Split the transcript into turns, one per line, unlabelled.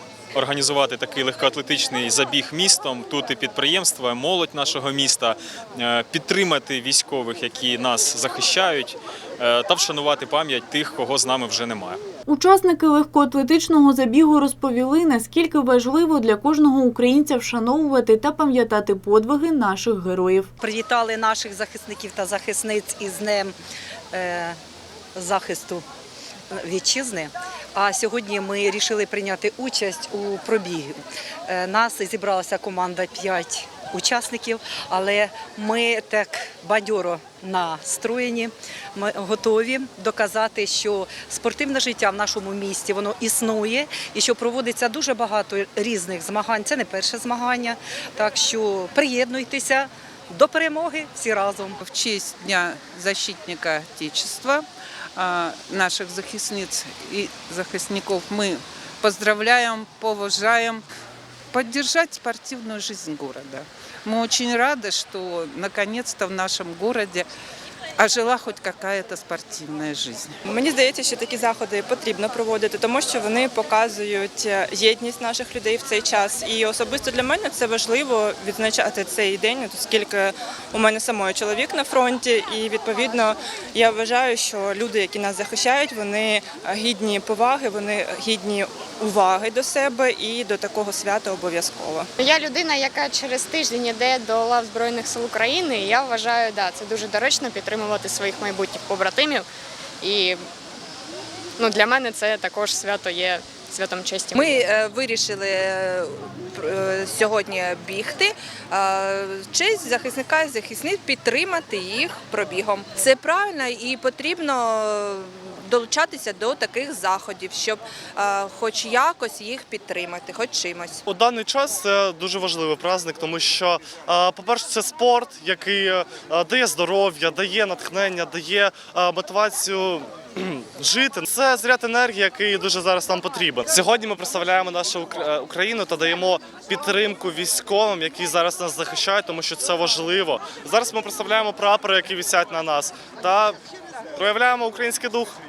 організувати такий легкоатлетичний забіг містом. Тут і підприємства, і молодь нашого міста, е, підтримати військових, які нас захищають, е, та вшанувати пам'ять тих, кого з нами вже немає.
Учасники легкоатлетичного забігу розповіли, наскільки важливо для кожного українця вшановувати та пам'ятати подвиги наших героїв.
привітали наших захисників та захисниць із Днем е, захисту вітчизни. А сьогодні ми вирішили прийняти участь у пробігі. Е, Нас зібралася команда 5 учасників, але ми так бадьоро настроєні. Ми готові доказати, що спортивне життя в нашому місті воно існує і що проводиться дуже багато різних змагань. Це не перше змагання. Так що приєднуйтеся до перемоги всі разом.
В честь Дня защитника Отечества наших захисниць и захисников ми поздравляем, поважаем, поддержать спортивную жизнь города. Мы очень рады, что наконец-то в нашем городе ожила хоть какая-то спортивная жизнь.
Мені здається, що такі заходи потрібно проводити, тому що вони показують е, єдність наших людей в цей час. І особисто для мене це важливо відзначати цей день, оскільки у мене самої чоловік на фронті, і відповідно я вважаю, що люди, які нас захищають, вони гідні поваги, вони гідні уваги до себе і до такого свята обов'язково.
Я людина, яка через тиждень йде до лав Збройних сил України. І я вважаю, да, це дуже доречно підтримувати своїх майбутніх побратимів. І ну, для мене це також свято є святом честі.
Ми е, вирішили е, пр- е, сьогодні бігти. Честь захисника і захисниць підтримати їх пробігом. Це правильно і потрібно долучатися до таких заходів, щоб е, хоч якось їх підтримати, хоч чимось.
У даний час це дуже важливий праздник, тому що, е, по-перше, це спорт, який е, дає здоров'я, дає натхнення, дає е, мотивацію. Жити це заряд енергії, який дуже зараз нам потрібен. Сьогодні ми представляємо нашу е, Україну та даємо підтримку військовим, які зараз нас захищають, тому що це важливо. Зараз ми представляємо прапори, які висять на нас, та проявляємо український дух.